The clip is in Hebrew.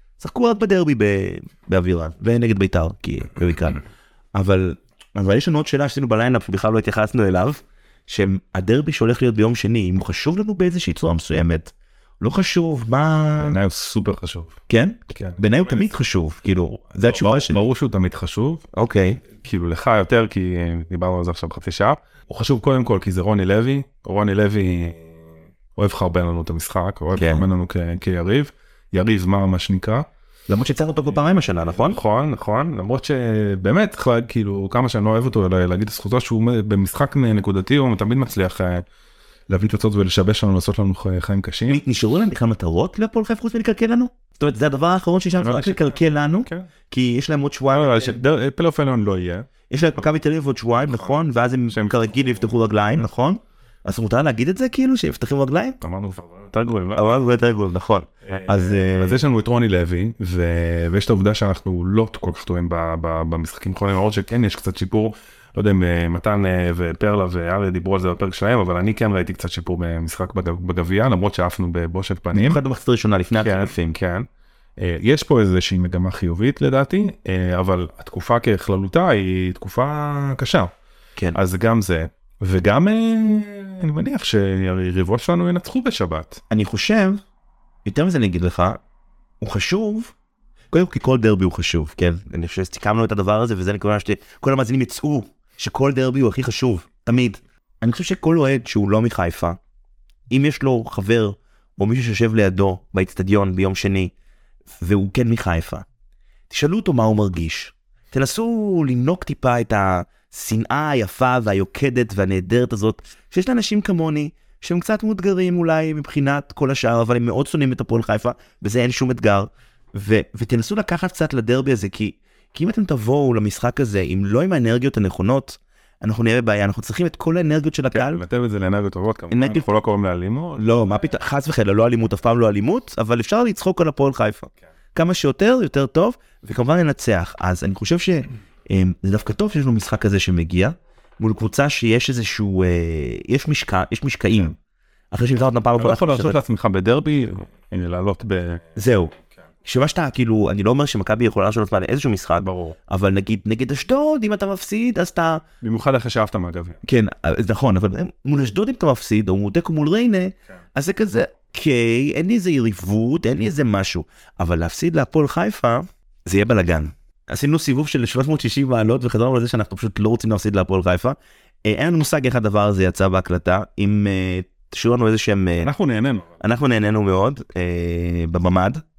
שחקו רק בדרבי ב- באווירה ונגד בית"ר כי במקרה. אבל אבל יש לנו עוד שאלה שעשינו בליינאפ שבכלל לא התייחסנו אליו. שהדרבי שהולך להיות ביום שני אם הוא חשוב לנו באיזושהי צורה מסוימת. לא חשוב מה בעיניי הוא סופר חשוב. כן כן. בעיניי הוא תמיד חשוב כאילו זה התשובה שלי. ברור שהוא תמיד חשוב. אוקיי. כאילו לך יותר כי אה, דיברנו על זה עכשיו חצי שעה. הוא חשוב קודם כל כי זה רוני לוי, רוני לוי אוהב לחרבן לנו את המשחק, אוהב כן. לחרבן לנו כ- כיריב, יריב מה מה שנקרא. למרות שהצלנו אותו כבר פעמיים השנה נכון? נכון נכון למרות שבאמת צריך להגיד כאילו כמה שאני לא אוהב אותו אלא להגיד לזכותו שהוא מ- במשחק נקודתי הוא תמיד מצליח אה, להביא תוצאות ולשבש לנו לעשות לנו ח- חיים קשים. נשארו להם בכלל מטרות להפועל חיפה חוץ מלקלקל לנו? זאת אומרת זה הדבר האחרון שיש להם נראה לי רק ש- לקלקל לנו. כן. כי יש להם עוד שבועיים, אבל אה, לא, ש- דר- פלייאוף עליון לא יהיה. יש להם את מכבי תל אביב עוד שבועיים, נכון? ואז הם שהם- כרגיל יפתחו רגליים, נכון? אז מותר להגיד את זה כאילו שהם יפתחו רגליים? אמרנו כבר יותר גרועים. לא? אבל זה יותר גול, נכון. אז אה, אז יש לנו את רוני לוי ו... ויש את העובדה שאנחנו לא כל כך טועים ב... ב... במשחקים האחרונים למרות שכן יש קצת שיפור. לא יודע אם אה, מתן אה, ופרלה ואריה דיברו על זה בפרק שלהם אבל אני כן ראיתי קצת שיפור במשחק בג- בגביע למרות שעפנו בבושת פנים. במיוחד במחצית הראשונה לפני כן, הצלפים. כן. אה, יש פה איזושהי מגמה חיובית לדעתי אה, אבל התקופה ככללותה היא תקופה קשה כן. אז גם זה וגם אה, אני מניח שהיריבות שלנו ינצחו בשבת. אני חושב, יותר מזה אני אגיד לך, הוא חשוב, קודם כל כי כל דרבי הוא חשוב, כן? אני חושב שסיכמנו את הדבר הזה וזה נקודה שכל המאזינים יצאו, שכל דרבי הוא הכי חשוב, תמיד. אני חושב שכל אוהד שהוא לא מחיפה, אם יש לו חבר או מישהו שיושב לידו באצטדיון ביום שני, והוא כן מחיפה, תשאלו אותו מה הוא מרגיש. תנסו לנוק טיפה את השנאה היפה והיוקדת והנהדרת הזאת שיש לאנשים כמוני שהם קצת מאותגרים אולי מבחינת כל השאר אבל הם מאוד שונאים את הפועל חיפה בזה אין שום אתגר ו- ותנסו לקחת קצת לדרבי הזה כי כי אם אתם תבואו למשחק הזה, אם לא עם האנרגיות הנכונות, אנחנו נהיה בבעיה, אנחנו צריכים את כל האנרגיות של הקהל. נתב כן, את זה לאנרגיות טובות כמובן, אנרגיות- אנחנו לא קוראים לאלימות. לא, מה פתאום, חס וחלילה, לא אלימות, אף פעם לא אלימות, אבל אפשר לצחוק על הפועל חיפה. כן. כמה שיותר, יותר טוב, וכמובן לנצח. אז אני חושב שזה דווקא טוב שיש לנו משחק כזה שמגיע, מול קבוצה שיש איזשהו, אה, יש משקע, יש משקעים. אחרי שהמזרח אותם פעם אתה לא יכול אחת, להרשות לעצמך בדרבי, הנה, לעלות ב... זהו. כן. שמה שאתה, כאילו, אני לא אומר שמכבי יכולה להרשות לעצמה לאיזשהו משחק, ברור. אבל נגיד נגד אשדוד, אם אתה מפסיד, אז אתה... במיוחד אחרי שאהבת מהגביע. כן, אז נכון, אבל מול אשדוד אם אתה מפסיד, או מול תיקו מול ריינה, אז זה כזה, אוקיי, אין לי איזה יריבות, אין לי איזה משהו. אבל להפסיד להפועל חיפה, זה יהיה בלאגן. עשינו סיבוב של 360 מעלות וחזרנו לזה שאנחנו פשוט לא רוצים להפסיד להפועל חיפה. אה, אין לנו מושג איך הדבר הזה יצא בהקלטה, אם אה, תשאירו לנו איזה שהם... אה, אנחנו נהנינו. אנחנו נהנינו מאוד אה, בממ"ד.